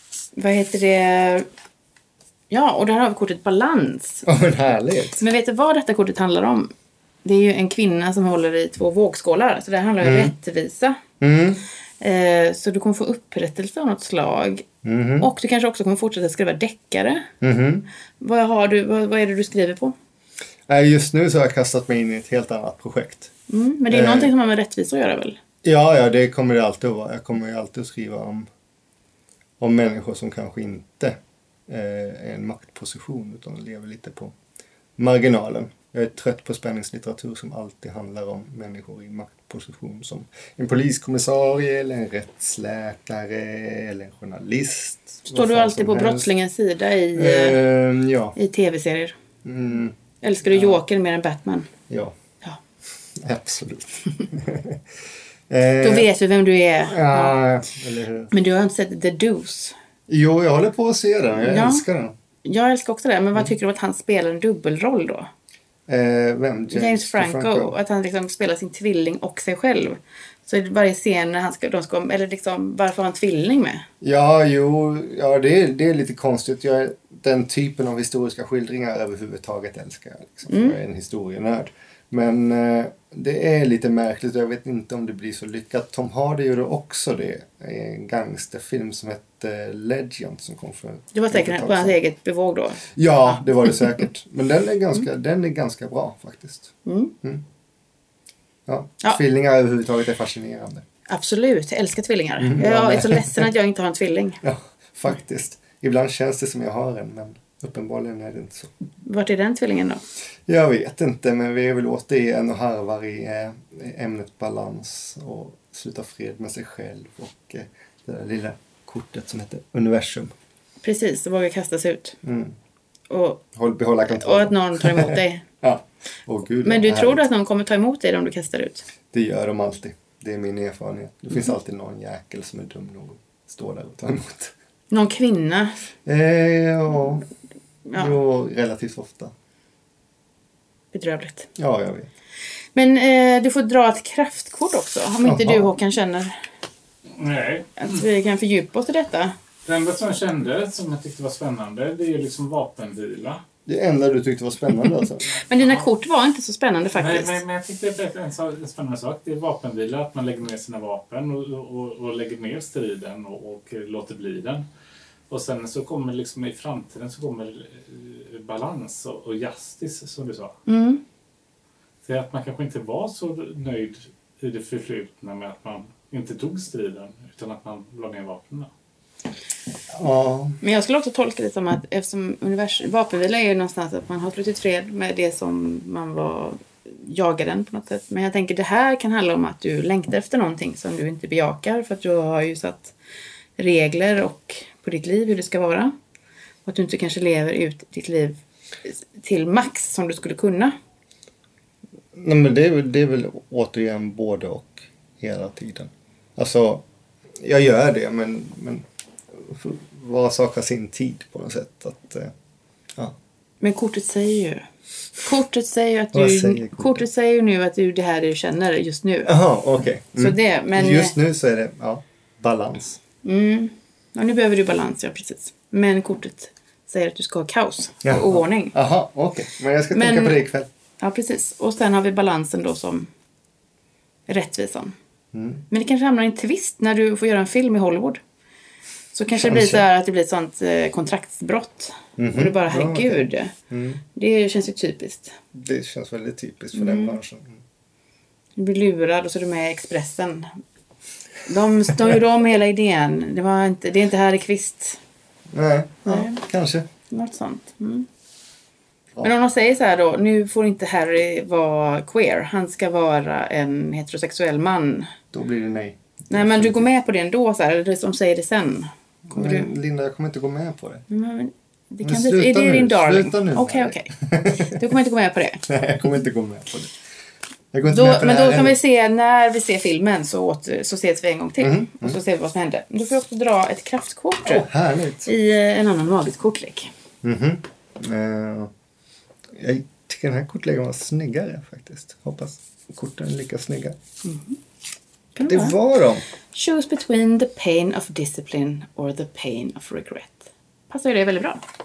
Vad heter det? Ja, och där har vi kortet balans. Ja, men härligt. Men vet du vad detta kortet handlar om? Det är ju en kvinna som håller i två vågskålar. Så det handlar ju om Mm. rättvisa. Mm. Eh, så du kommer få upprättelse av något slag. Mhm. Och du kanske också kommer fortsätta skriva deckare. Mhm. Vad, har du, vad, vad är det du skriver på? Nej, just nu så har jag kastat mig in i ett helt annat projekt. Mm, men det är Eh. någonting som har med rättvisa att göra väl? Ja, ja, det kommer det alltid att vara. Jag kommer ju alltid att skriva om, om människor som kanske inte eh, en maktposition utan lever lite på marginalen. Jag är trött på spänningslitteratur som alltid handlar om människor i maktposition som en poliskommissarie eller en rättsläkare eller en journalist. Står du alltid på helst. brottslingens sida i, eh, Ehm, ja. i tv-serier? Mm, Älskar du Joker mer än Batman? ja. Ja. Absolut. Eh, Då vet vi vem du är. Ja, eller hur? Men du har inte sett The Deuce? Jo, jag håller på att se den. Jag Ja. älskar den. Jag älskar också det, men Mm. vad tycker du om att han spelar en dubbelroll då? Eh, vem? James, Franco, Att han liksom spelar sin tvilling och sig själv. Så i varje scen när han ska, de ska, eller liksom, varför har han tvilling med? Ja, jo, ja, det, är, det är lite konstigt. Jag, den typen av historiska skildringar överhuvudtaget älskar jag. Liksom. Mm. Jag är en historienörd. Men eh, det är lite märkligt och jag vet inte om det blir så lyckat. Tom Hardy gjorde också det i en gangsterfilm som hette Legend som kom för Det var säkert tag på hans eget bevåg då. Ja, det var det säkert. Men den är ganska, den är ganska bra faktiskt. Mm. Ja, Ja. Tvillingar överhuvudtaget är fascinerande. Absolut, jag älskar tvillingar. Mm, jag är så ledsen att jag inte har en tvilling. Ja, faktiskt. Ibland känns det som jag har en, men uppenbarligen är det inte så. Vart är den tvillingen då? Jag vet inte, men vi är väl återigen och harvar i eh, ämnet balans och sluta fred med sig själv och eh, det där lilla kortet som heter universum. Precis, och våga kasta sig ut. Mm. Och, Håll, behålla och kontrollen. att någon tar emot dig. Ja. Åh, gud, Men du tror du att någon kommer ta emot dig om du kastar ut? Det gör de alltid. Det är min erfarenhet. Det finns alltid någon jäkel som är dum nog att stå där och ta emot. Någon kvinna? Eh, ja, Ja, jo, relativt ofta. bedrövligt. Ja, jag vet. Men eh, du får dra ett kraftkort också. Om inte Jaha. du Håkan känner Nej. att vi kan fördjupa oss i detta. Det enda som jag kände, som jag tyckte var spännande, det är ju liksom vapenvila. Det enda du tyckte var spännande alltså? Men dina kort var inte så spännande Nej, faktiskt. men, men jag tyckte det sak- en spännande sak. Det är vapenvila, att man lägger ner sina vapen och, och, och lägger ner striden och, och låter bli den. Och sen så kommer liksom i framtiden så kommer eh, balans och, och justice, som du sa. Mm. Så att man kanske inte var så nöjd i det förflutna med att man inte tog striden, utan att man la ner vapnen. Ja. Men jag skulle också tolka det som att eftersom vapenvila är ju någonstans att man har slutit fred med det som man var jagaren på något sätt. Men jag tänker det här kan handla om att du längtar efter någonting som du inte bejakar för att du har ju satt regler och på ditt liv hur det ska vara. Och att du inte kanske lever ut ditt liv till max som du skulle kunna. Nej, men det är, det är väl återigen både och hela tiden. Alltså, jag gör det men, men var sak har sin tid på något sätt. Att, eh, ja. Men kortet säger ju Kortet säger ju att Vad du, säger kortet? kortet? säger ju nu att du det här du känner just nu. Jaha, okej. Så det, men Just nu så är det ja, balans. Mm. Ja, nu behöver du balans, ja precis. Men kortet säger att du ska ha kaos Jaha. och oordning. Jaha, okej. Men jag ska Men- tänka på det ikväll. Ja, precis. Och sen har vi balansen då som rättvisan. Mm. Men det kanske hamnar i en twist när du får göra en film i Hollywood. Så kanske det blir så här att det blir ett sånt eh, kontraktsbrott. Mhm. Och du bara, Ja, herregud. Mm. Det känns ju typiskt. Det känns väldigt typiskt för Mm. den branschen. Mm. Du blir lurad och så är du med i Expressen. De, de gjorde om hela idén. Det, var inte, det är inte Harry Kvist. Nej, ja, Nej. kanske. Något sånt. Mm. Ja. Men om de säger så här då, nu får inte Harry vara queer. Han ska vara en heterosexuell man. Då blir det nej. Nej men du går med på det ändå så här, eller de säger det sen. Kommer du... Men Linda, jag kommer inte gå med på det. Men, det Men kan bli... sluta Är det nu, din darling? sluta nu. Okej, okej. Du kommer inte gå med på det. Nej, jag kommer inte gå med på det. Jag går inte Då, med på men det här då kan vi se, när vi ser filmen så, åter, så ses vi en gång till. Mhm, Och så ser vi vad som hände. Men Då får jag också dra ett kraftkort Åh, härligt. i eh, en annan magisk kortlek. Mhm. Eh, jag tycker den här kortleken var snyggare faktiskt. Hoppas korten är lika snygga. Kan Det vara. var de. Choose between the pain of discipline or the pain of regret. Passar ju det väldigt bra.